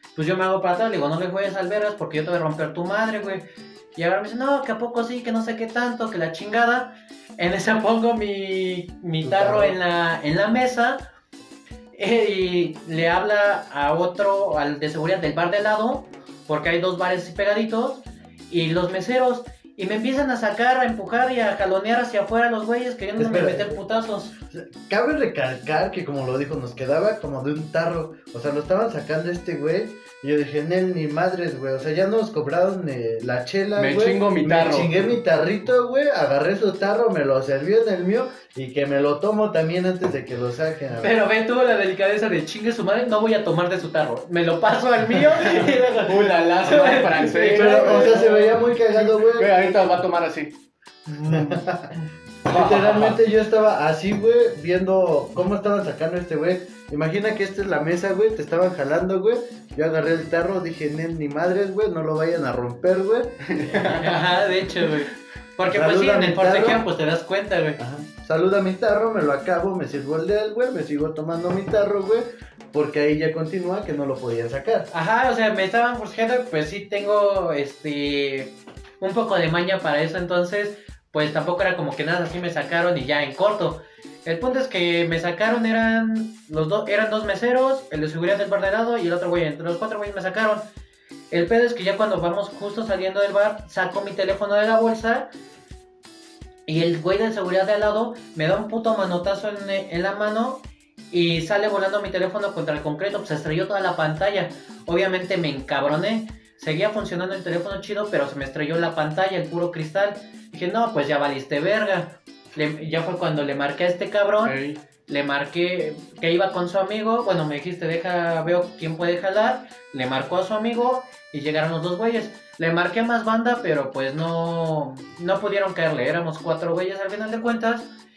Pues yo me hago para atrás, le digo, no le juegues al vergas porque yo te voy a romper tu madre, güey. Y ahora me dice, no, que a poco sí, que no sé qué tanto, que la chingada. En esa pongo mi, mi tarro en la, en la mesa eh, y le habla a otro, al de seguridad del bar de lado, porque hay dos bares pegaditos, y los meseros. Y me empiezan a sacar, a empujar y a jalonear hacia afuera los güeyes queriéndome Espera. meter putazos. Cabe recalcar que como lo dijo, nos quedaba como de un tarro. O sea, lo estaban sacando este güey. Y yo dije, Nel, ni madres, güey. O sea, ya nos cobraron eh, la chela, Me güey. chingo mi tarro. Me chingué mi tarrito, güey. Agarré su tarro, me lo serví en el mío. Y que me lo tomo también antes de que lo saquen. Pero ven, tuvo la delicadeza de chingue su madre, no voy a tomar de su tarro. Me lo paso al mío y luego... La la, se va en francés. Pero, o sea, se veía muy cagado, Güey, güey. ahorita va a tomar así. Literalmente yo estaba así, güey, viendo cómo estaban sacando a este güey. Imagina que esta es la mesa, güey, te estaban jalando, güey. Yo agarré el tarro, dije, ni madres, güey, no lo vayan a romper, güey. Ajá, de hecho, güey. Porque pues sí, Saluda en el forcejean tarro. pues te das cuenta, güey. Ajá. Saluda mi tarro, me lo acabo, me sirvo el de él, güey, me sigo tomando mi tarro, güey. Porque ahí ya continúa que no lo podían sacar. Ajá, o sea, me estaban forcejeando, pues sí tengo, este, un poco de maña para eso, entonces, pues tampoco era como que nada, así me sacaron y ya en corto. El punto es que me sacaron, eran los dos, eran dos meseros, el de seguridad del bar de lado y el otro güey, entre los cuatro güeyes me sacaron. El pedo es que ya cuando vamos justo saliendo del bar, saco mi teléfono de la bolsa y el güey de seguridad de al lado me da un puto manotazo en, la mano y sale volando mi teléfono contra el concreto, pues estrelló toda la pantalla. Obviamente me encabroné. Seguía funcionando el teléfono chido, pero se me estrelló la pantalla, el puro cristal. Dije, no, pues ya valiste verga. Le- ya fue cuando le marqué a este cabrón. Le marqué que iba con su amigo. Bueno, me dijiste, deja, veo quién puede jalar. Le marcó a su amigo y llegaron los dos güeyes. Le marqué a más banda, pero pues no, no pudieron caerle. Éramos cuatro güeyes al final de cuentas.